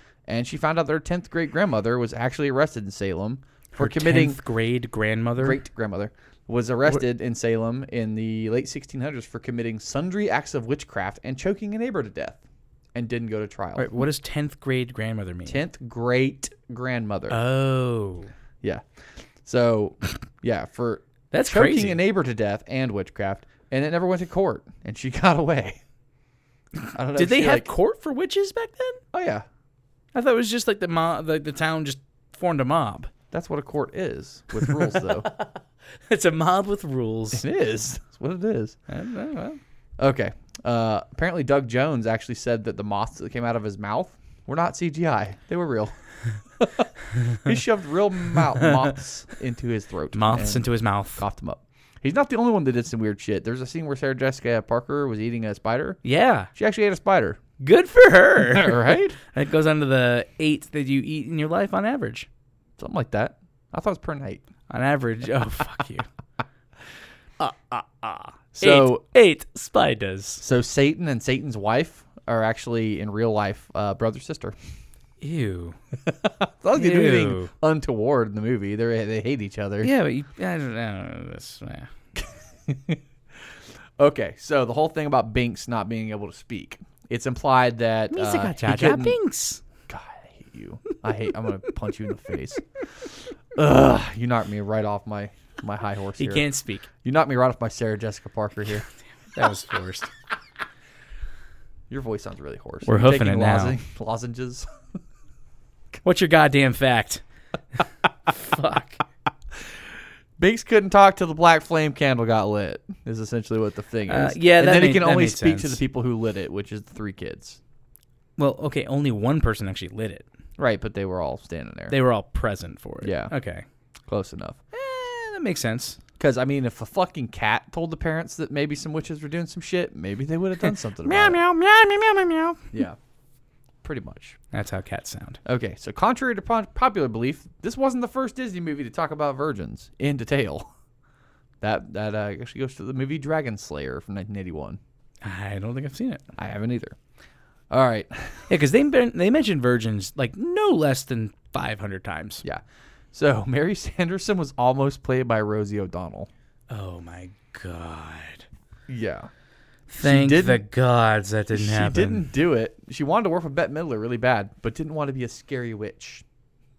and she found out their tenth great grandmother was actually arrested in Salem for Her committing 10th grade grandmother. great grandmother was arrested in Salem in the late 1600s for committing sundry acts of witchcraft and choking a neighbor to death, and didn't go to trial. All right, what does 10th grade grandmother mean? Tenth great grandmother. Oh. Yeah. So, yeah, for That's choking crazy. a neighbor to death and witchcraft, and it never went to court, and she got away. I don't know. Did if they she, have like- court for witches back then? oh yeah, I thought it was just like the mob, like the town just formed a mob. that's what a court is with rules, though. It's a mob with rules. it is. That's what it is. I don't know, well, Okay. Uh, apparently, Doug Jones actually said that the moths that came out of his mouth were not CGI; they were real. he shoved real mouth, moths into his throat. Moths and into his mouth. coughed him up. He's not the only one that did some weird shit. There's a scene where Sarah Jessica Parker was eating a spider. Yeah. She actually ate a spider. Good for her. right? that goes under the eight that you eat in your life on average. Something like that. I thought it was per night. On average. Oh, fuck you. So eight, eight spiders. so Satan and Satan's wife are actually in real life uh, brother sister. Ew. As long as they do anything Ew. untoward in the movie, they they hate each other. Yeah, but you, I don't, I don't know this. eh. Okay, so the whole thing about Binks not being able to speak. It's implied that uh, Music got he Jar Jar couldn't- Binks. God, I hate you. I hate. I'm gonna punch you in the face. Ugh, you knocked me right off my my high horse. He here. can't speak. You knocked me right off my Sarah Jessica Parker here. That was forced. Your voice sounds really hoarse. We're You hoofing taking it now. lozen- Lozenges. What's your goddamn fact? Fuck. Binks couldn't talk till the black flame candle got lit. Is essentially what the thing Uh, is. yeah, and that then he made- can that only made speak to sense. the people who lit it, which is the three kids. Well, okay, only one person actually lit it. Right, but they were all standing there. They were all present for it. Yeah. Okay. Close enough. Eh, that makes sense. Because I mean, if a fucking cat told the parents that maybe some witches were doing some shit, maybe they would have done something Meow about it. meow meow meow meow meow meow. Yeah, pretty much. That's how cats sound. Okay, so contrary to po- popular belief, this wasn't the first Disney movie to talk about virgins in detail. That that uh, actually goes to the movie Dragon Slayer from 1981. I don't think I've seen it. I haven't either. All right, Yeah, because they men- they mentioned virgins like no less than five hundred times. yeah. So Mary Sanderson was almost played by Rosie O'Donnell. Oh my god! Yeah. Thank didn't- the gods that didn't She happen. didn't do it. She wanted to work with Bette Midler really bad, but didn't want to be a scary witch.